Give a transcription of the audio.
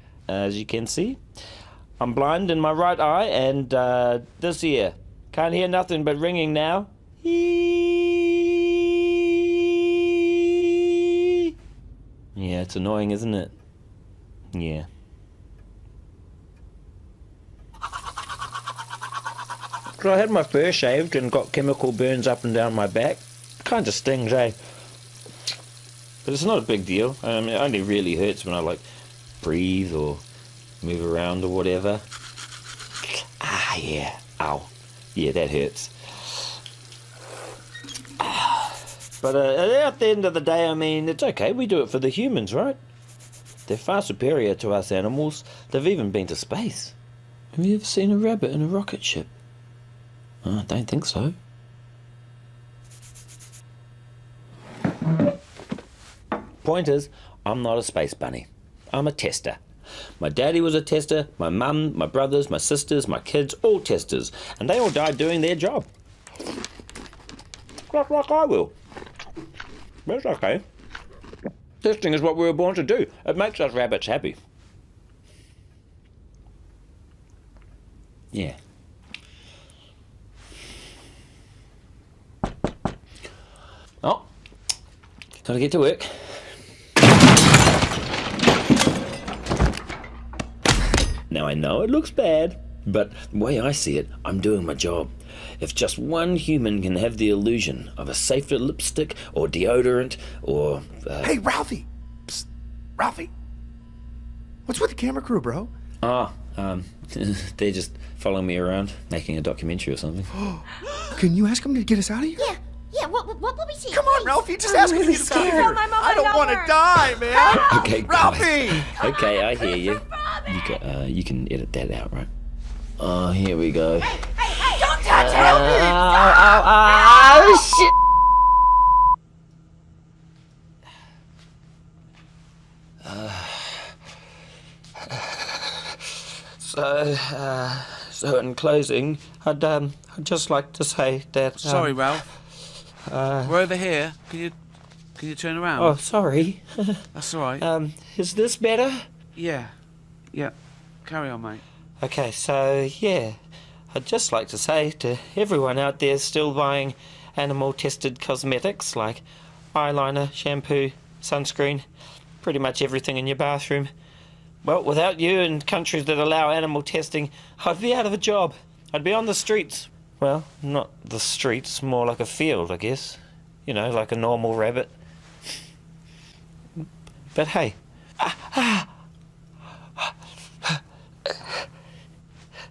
as you can see. I'm blind in my right eye, and uh, this ear. Can't hear nothing but ringing now. Yeah, it's annoying, isn't it? Yeah. So I had my fur shaved and got chemical burns up and down my back. Kind of stings, eh? But it's not a big deal. Um, it only really hurts when I like breathe or move around or whatever. Ah, yeah. Ow. Yeah, that hurts. But uh, at the end of the day, I mean, it's okay. We do it for the humans, right? They're far superior to us animals. They've even been to space. Have you ever seen a rabbit in a rocket ship? Oh, I don't think so. Point is, I'm not a space bunny. I'm a tester. My daddy was a tester, my mum, my brothers, my sisters, my kids, all testers, and they all died doing their job. Just like I will. It's okay. Testing is what we were born to do. It makes us rabbits happy. Yeah. Oh, gotta get to work. Now I know it looks bad, but the way I see it, I'm doing my job. If just one human can have the illusion of a safer lipstick or deodorant or. Uh, Hey, Ralphie! Psst. Ralphie! What's with the camera crew, bro? Ah, um, they're just following me around, making a documentary or something. Can you ask them to get us out of here? Yeah, yeah, what, what, what will we see? Come on, Please. Ralphie, just ask them to really get us out of here. I don't want to die, man. Okay, guys. Ralphie! Okay, I hear you. You can, uh, you can edit that out, right? Oh, here we go. Hey, hey, don't touch Uh, Ralphie! ow, ow, ow, ow, shit! So, uh, so in closing, I'd um, I'd just like to say that. Um, Sorry, Ralph. We're over here. Can you can you turn around? Oh, sorry. That's all right. um, is this better? yeah, yeah. Carry on, mate. Okay, so yeah, I'd just like to say to everyone out there still buying animal tested cosmetics like eyeliner, shampoo, sunscreen, pretty much everything in your bathroom. Well, without you and countries that allow animal testing, I'd be out of a job. I'd be on the streets. Well, not the streets, more like a field, I guess. You know, like a normal rabbit. But hey, it's